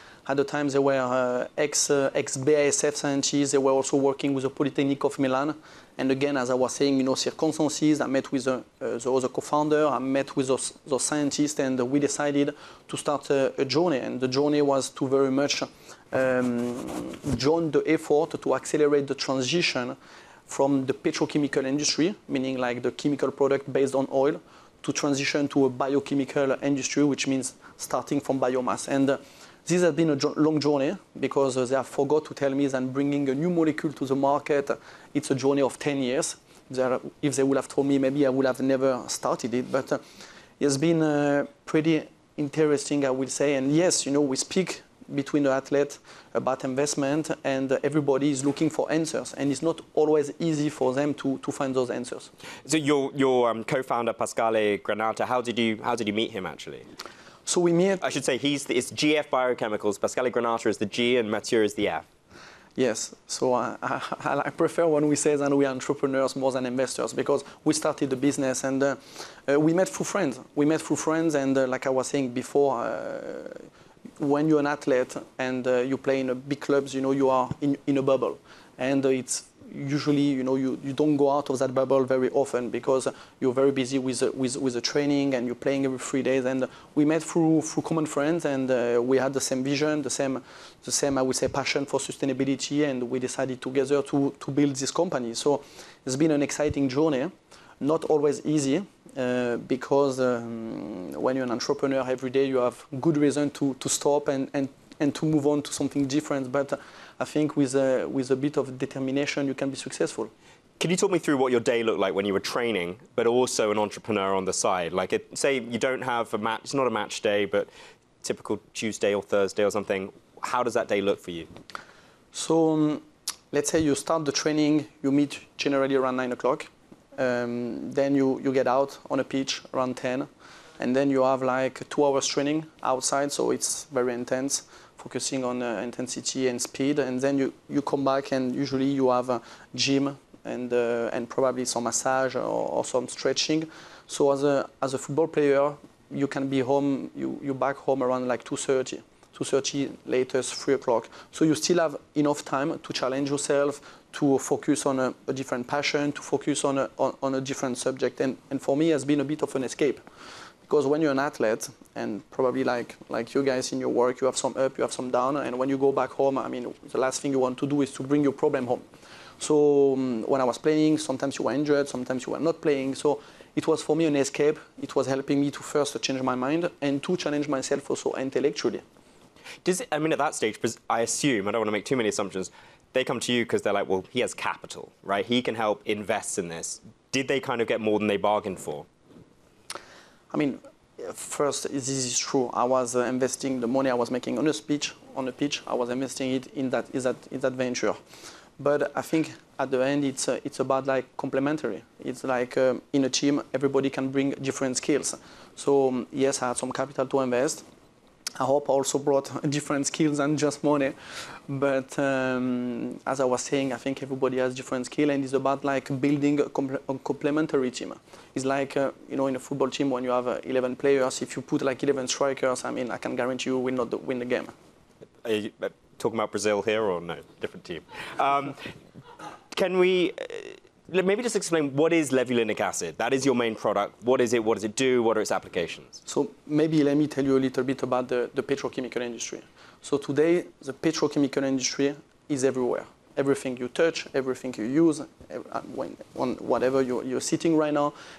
At the time, they were uh, ex, uh, ex-BASF scientists. They were also working with the Polytechnic of Milan. And again, as I was saying, you know, circumstances, I met with the, uh, the other co-founder, I met with those, those scientists, and we decided to start a, a journey. And the journey was to very much um, join the effort to accelerate the transition from the petrochemical industry, meaning like the chemical product based on oil, to transition to a biochemical industry, which means starting from biomass. And uh, this has been a long journey because uh, they have forgot to tell me that bringing a new molecule to the market, it's a journey of 10 years. They're, if they would have told me, maybe I would have never started it. But uh, it's been uh, pretty interesting, I will say. And yes, you know, we speak between the athlete about investment and everybody is looking for answers and it's not always easy for them to, to find those answers. So your, your um, co-founder Pasquale Granata, how did you how did you meet him actually? So we met. I should say he's the, it's GF Biochemicals. Pasquale Granata is the G and Mathieu is the F. Yes, so I, I, I, prefer when we say that we are entrepreneurs more than investors because we started the business and uh, uh, we met through friends. We met through friends, and uh, like I was saying before, uh, when you're an athlete and uh, you play in a big clubs, you know you are in, in a bubble, and uh, it's usually you know you, you don't go out of that bubble very often because you're very busy with with with the training and you're playing every three days. And we met through through common friends, and uh, we had the same vision, the same the same I would say passion for sustainability, and we decided together to to build this company. So it's been an exciting journey, not always easy. Uh, because um, when you're an entrepreneur every day you have good reason to, to stop and, and, and to move on to something different. But I think with a, with a bit of determination you can be successful. Can you talk me through what your day looked like when you were training, but also an entrepreneur on the side? Like, it, say you don't have a match, it's not a match day, but typical Tuesday or Thursday or something. How does that day look for you? So, um, let's say you start the training, you meet generally around 9 o'clock. Um, then you, you get out on a pitch around 10 and then you have like two hours training outside so it's very intense focusing on uh, intensity and speed and then you, you come back and usually you have a gym and, uh, and probably some massage or, or, some stretching so as a, as a football player you can be home you, you back home around like 2.30 2.30 latest 3 o'clock so you still have enough time to challenge yourself to focus on a, a different passion, to focus on a, on, on, a different subject. And, and for me, it has been a bit of an escape. Because when you're an athlete, and probably like, like you guys in your work, you have some up, you have some down, and when you go back home, I mean, the last thing you want to do is to bring your problem home. So um, when I was playing, sometimes you were injured, sometimes you were not playing. So it was for me an escape. It was helping me to first change my mind and to challenge myself also intellectually. Does it, I mean, at that stage, because I assume, I don't want to make too many assumptions, they come to you because they're like, well, he has capital, right? He can help invest in this. Did they kind of get more than they bargained for? I mean, first, this is true. I was uh, investing the money I was making on a speech, on a pitch. I was investing it in that, in that, in that venture. But I think at the end, it's, uh, it's about like complementary. It's like um, in a team, everybody can bring different skills. So um, yes, I had some capital to invest. I hope I also brought different skills and just money. But um, as I was saying, I think everybody has different skill, and it's about like building a, comp- a complementary team. It's like uh, you know in a football team when you have uh, 11 players, if you put like 11 strikers, I mean I can guarantee you will not win the game. Are you uh, talking about Brazil here or no? Different team. Um, can we? Uh, maybe just explain what is levulinic acid. That is your main product. What is it? What does it do? What are its applications? So maybe let me tell you a little bit about the, the petrochemical industry. So today, the petrochemical industry is everywhere. Everything you touch, everything you use, uh, when, whatever you're, you're sitting right now.